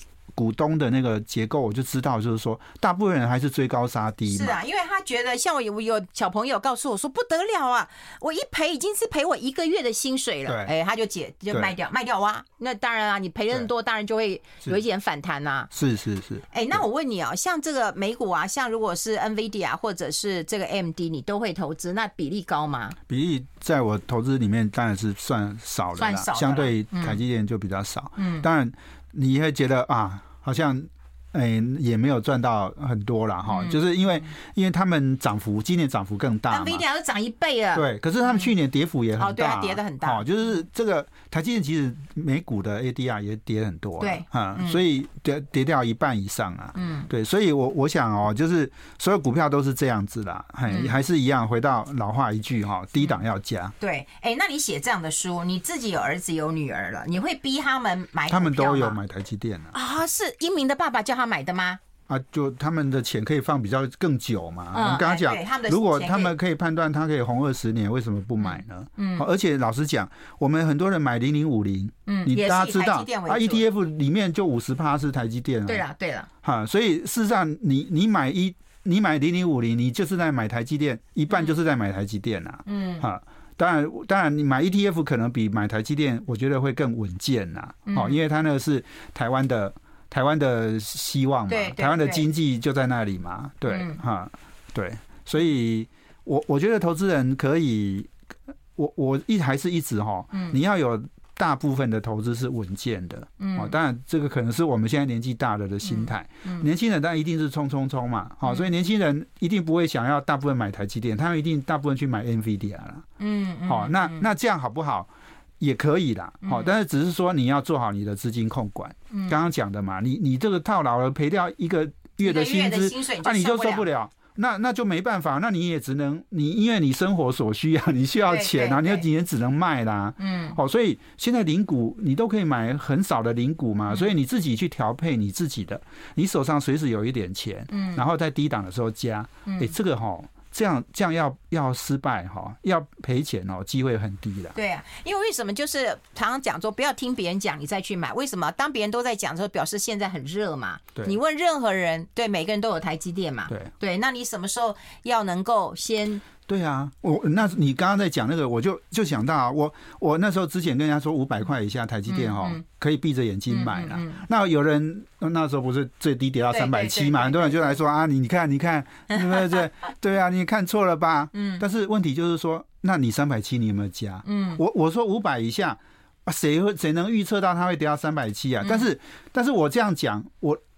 股东的那个结构，我就知道，就是说，大部分人还是追高杀低。是啊，因为他觉得，像我有有小朋友告诉我说，不得了啊，我一赔已经是赔我一个月的薪水了。哎，他就解就卖掉卖掉哇。那当然啊，你赔那么多，当然就会有一点反弹呐。是是是。哎，那我问你啊，像这个美股啊，像如果是 NVIDIA 或者是这个 AMD，你都会投资，那比例高吗？比例在我投资里面当然是算少的，算少，相对台积电就比较少。嗯，当然你会觉得啊。好像，哎、欸，也没有赚到很多了哈，嗯、就是因为，因为他们涨幅今年涨幅更大嘛，比你要涨一倍了。对，可是他们去年跌幅也很大，跌的很大。哦就是这个台积电其实美股的 ADR 也跌很多，对，啊，嗯、所以跌跌掉一半以上啊，嗯，对，所以我我想哦，就是所有股票都是这样子啦，嗯、还是一样，回到老话一句哈，低档要加。对，哎、欸，那你写这样的书，你自己有儿子有女儿了，你会逼他们买？他们都有买台积电啊，啊，是英明的爸爸叫他买的吗？啊，就他们的钱可以放比较更久嘛。我们刚刚讲，如果他们可以判断它可以红二十年，为什么不买呢？嗯，而且老实讲，我们很多人买零零五零，嗯，你大家知道啊，ETF 里面就五十趴是台积电啊。对了，对了，哈，所以事实上，你你买一你买零零五零，你就是在买台积电，一半就是在买台积电呐。嗯，哈，当然当然，你买 ETF 可能比买台积电，我觉得会更稳健呐。哦，因为它那个是台湾的。台湾的希望嘛，台湾的经济就在那里嘛，对。哈，对，所以我我觉得投资人可以，我我一还是一直哈，你要有大部分的投资是稳健的，哦，当然这个可能是我们现在年纪大了的心态，嗯年轻人当然一定是冲冲冲嘛，好，所以年轻人一定不会想要大部分买台积电，他们一定大部分去买 NVIDIA 了，嗯，好，那那这样好不好？也可以啦，好，但是只是说你要做好你的资金控管。刚刚讲的嘛，你你这个套牢了，赔掉一个月的薪资，那你就受不了，那那就没办法，那你也只能你因为你生活所需啊，你需要钱啊，你你也只能卖啦。嗯，好，所以现在零股你都可以买很少的零股嘛，所以你自己去调配你自己的，你手上随时有一点钱，嗯，然后在低档的时候加，哎，这个哈。这样这样要要失败哈，要赔钱哦，机会很低的。对啊，因为为什么就是常常讲说不要听别人讲，你再去买。为什么？当别人都在讲的时候，表示现在很热嘛。对。你问任何人，对每个人都有台积电嘛。对。对，那你什么时候要能够先？对啊，我那你刚刚在讲那个，我就就想到啊，我我那时候之前跟人家说五百块以下台积电哈，可以闭着眼睛买了。那有人那时候不是最低跌到三百七嘛，很多人就来说啊，你你看你看，对不对？对啊，你看错了吧？嗯。但是问题就是说，那你三百七你有没有加？嗯。我我说五百以下，谁会谁能预测到它会跌到三百七啊？但是但是我这样讲，我。